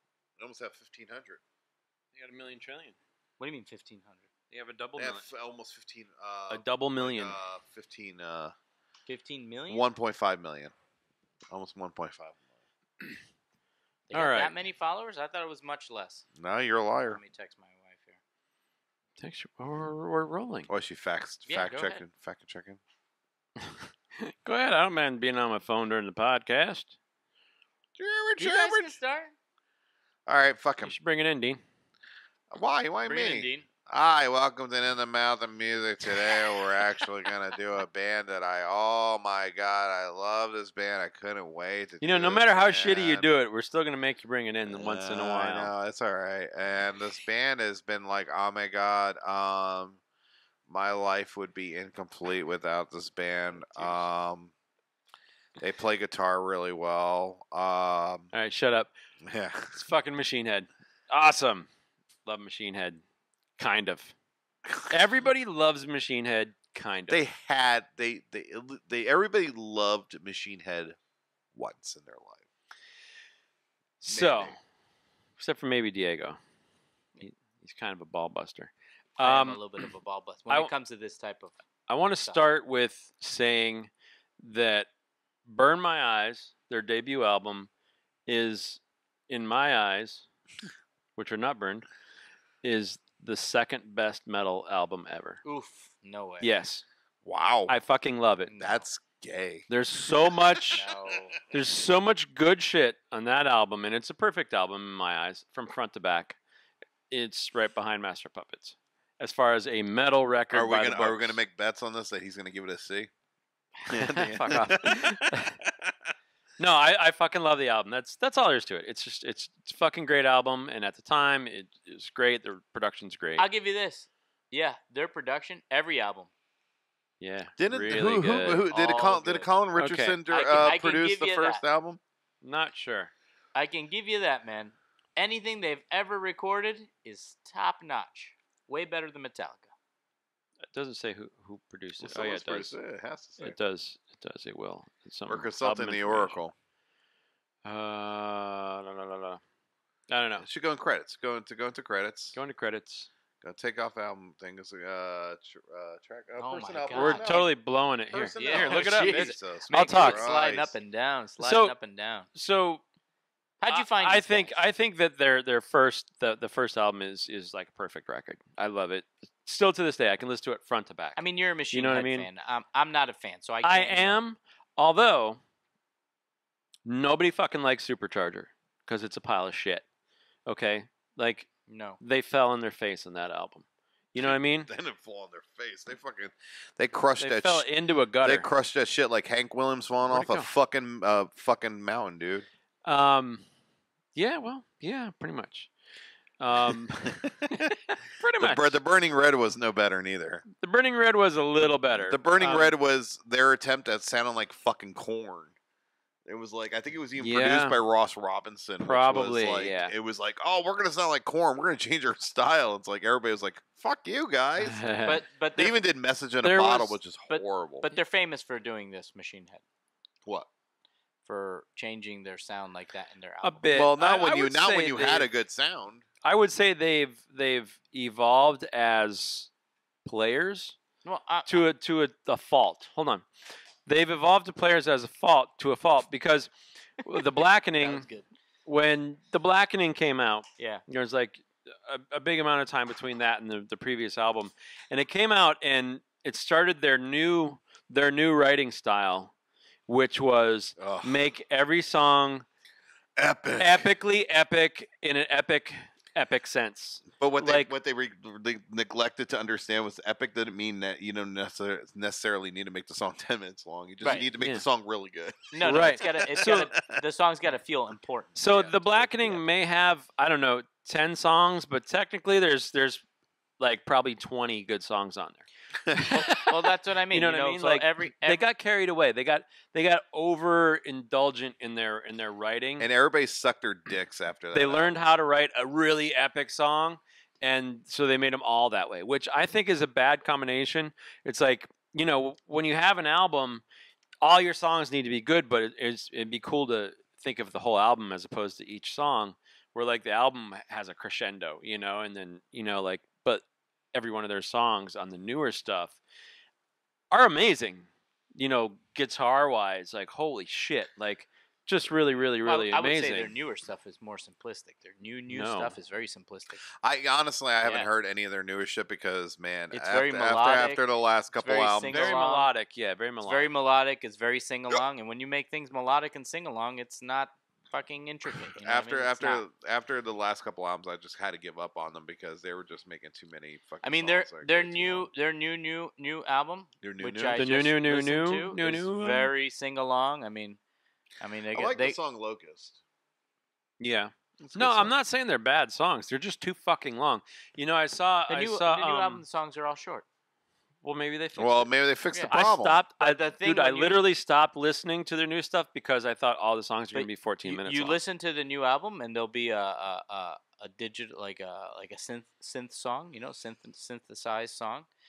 They almost have fifteen hundred. They got a million trillion. What do you mean fifteen hundred? They have a double They have million. f- almost fifteen. Uh, A double million. Uh, fifteen. Uh, Fifteen million? one point five million. Almost one point five. They got All right. That many followers? I thought it was much less. No, you're a liar. Let me text my wife here. Text you- we're, we're rolling. Oh, is she fact Yeah, fact go ahead. checking? Fact checking. Go ahead. I don't mind being on my phone during the podcast. You guys can start. All right, fuck him. You should bring it in, Dean. Why? Why Bring it me? in, Dean. Hi, welcome to In the Mouth of Music. Today we're actually gonna do a band that I oh my god, I love this band. I couldn't wait to You know, no matter how shitty you do it, we're still gonna make you bring it in once in a while. I know, it's alright. And this band has been like, oh my god, um my life would be incomplete without this band. Um they play guitar really well. Um All right, shut up. yeah. It's fucking Machine Head. Awesome. Love Machine Head. Kind of. Everybody loves Machine Head. Kind of. they had they they they everybody loved Machine Head once in their life. so, maybe. except for maybe Diego. He, he's kind of a ball buster. I am Um, a little bit of a ball bust when I it comes to this type of. I want to Stop. start with saying that Burn My Eyes, their debut album, is, in my eyes, which are not burned, is the second best metal album ever. Oof, no way. Yes, Wow. I fucking love it. No. That's gay. There's so much. No. There's so much good shit on that album, and it's a perfect album in my eyes, from front to back. It's right behind Master Puppets. As far as a metal record, Are we gonna are we gonna make bets on this that he's gonna give it a C? Fuck off. No, I, I fucking love the album. That's that's all there is to it. It's just it's it's a fucking great album, and at the time it, it was great. The production's great. I'll give you this. Yeah, their production, every album. yeah, Didn't really who, who, good. who did it? All Colin, did it good. Colin Okay. Richardson dir- I can- uh, I can produce the first that. album? Not sure. I can give you that, man. Anything they've ever recorded is top notch. Way better than Metallica. It doesn't say who who produced Well, oh yeah, it does. it. It has to say. It does. It does. It will. It's some We're consulting the. Oracle. Uh, la, la, la, la. I don't know. It should go in credits. Go into go into credits. Go into credits. Go take off album thing. It's, uh, tr- uh, track. Uh, Oh my God. We're no. totally blowing it here. Personnel. Yeah, Here, look it up. Jesus. I'll talk. Sliding up and down, sliding So- up and down. So How'd you find? I these think guys? I think that their their first the, the first album is is like a perfect record. I love it. Still to this day, I can listen to it front to back. I mean, you're a machine You know what I Head mean? fan. I'm, I'm not a fan, so I. I Can't am, although nobody fucking likes Supercharger because it's a pile of shit. Okay, like No. they fell on their face on that album. You know what I mean? They didn't fall on their face. They fucking they crushed They that. fell sh- into a gutter. they crushed that shit like Hank Williams falling Where'd off a go? fucking uh fucking mountain, dude. Um, yeah, well, yeah, pretty much. Um, pretty The, much. bur- the Burning Red was no better neither. The Burning Red was a little better. The Burning Um, Red was their attempt at sounding like fucking Korn. It was like I think it was even Yeah. produced by Ross Robinson. which was Probably, like- yeah. It was like, oh, we're gonna sound like Korn. We're gonna change our style. It's like everybody was like, fuck you guys. But but They even did message in a bottle, was- which is but- horrible. but they're famous for doing this, Machine Head, what? For changing their sound like that in their album. a album. bit. Well, not I- when I you not when you had a good sound. I would say they've they've evolved as players Well, I, to a to a, a fault. Hold on, they've evolved to players as a fault to a fault because the blackening when the blackening came out, Yeah. there was like a, a big amount of time between that and the, the previous album, and it came out and it started their new their new writing style, which was Ugh. make every song epic. epically epic in an epic epic sense. But what they like- what they, re- they neglected to understand was epic didn't mean that you don't necessar- necessarily need to make the song ten minutes long. You just Right, need to make yeah. the song really good. No, no, Right. it's gotta, it's So- gotta, the song's gotta feel important. So Yeah, the blackening yeah. may have I don't know ten songs, but technically there's there's like probably twenty good songs on there. Well, that's what I mean. you know what I mean? So like every, they got carried away. They got they got over indulgent in their in their writing. and everybody sucked their dicks after that. they learned how to write a really epic song, and so they made them all that way, which I think is a bad combination. It's like you know when you have an album, all your songs need to be good, but it, it's, it'd be cool to think of the whole album as opposed to each song, where like the album has a crescendo, you know, and then you know like, but every one of their songs on the newer stuff are amazing, you know, guitar wise, like holy shit, like just really, really, Well, really I would say their newer stuff is more simplistic. Their new new No. stuff is very simplistic. I honestly I haven't Yeah. heard any of their newest shit because man, It's after, very melodic, after after the last couple very albums, single- very melodic, yeah, very It's melodic. very melodic. It's very sing along, and when you make things melodic and sing along, it's not fucking intricate. You know what I after mean? After not. after the last couple albums, I just had to give up on them because they were just making too many fucking. I mean, their songs, like, their new long. their new new new album, Their new, which new. I The new, just new, new, listened new, new, new, uh, very sing along. I mean, I mean they I get like they the song "Locust." yeah. No, good I'm not saying they're bad songs. They're just too fucking long. You know, I saw. the I saw. the new um, album songs are all short. Well, maybe they. Fixed Well, it. maybe they fixed Yeah. the I problem. stopped. I, But the thing dude, I when you- literally stopped listening to their new stuff because I thought all the songs were But gonna be 14 You, minutes. you long. listen to the new album, and there'll be a a, a, a digital like a like a synth synth song, you know, synth synthesized song,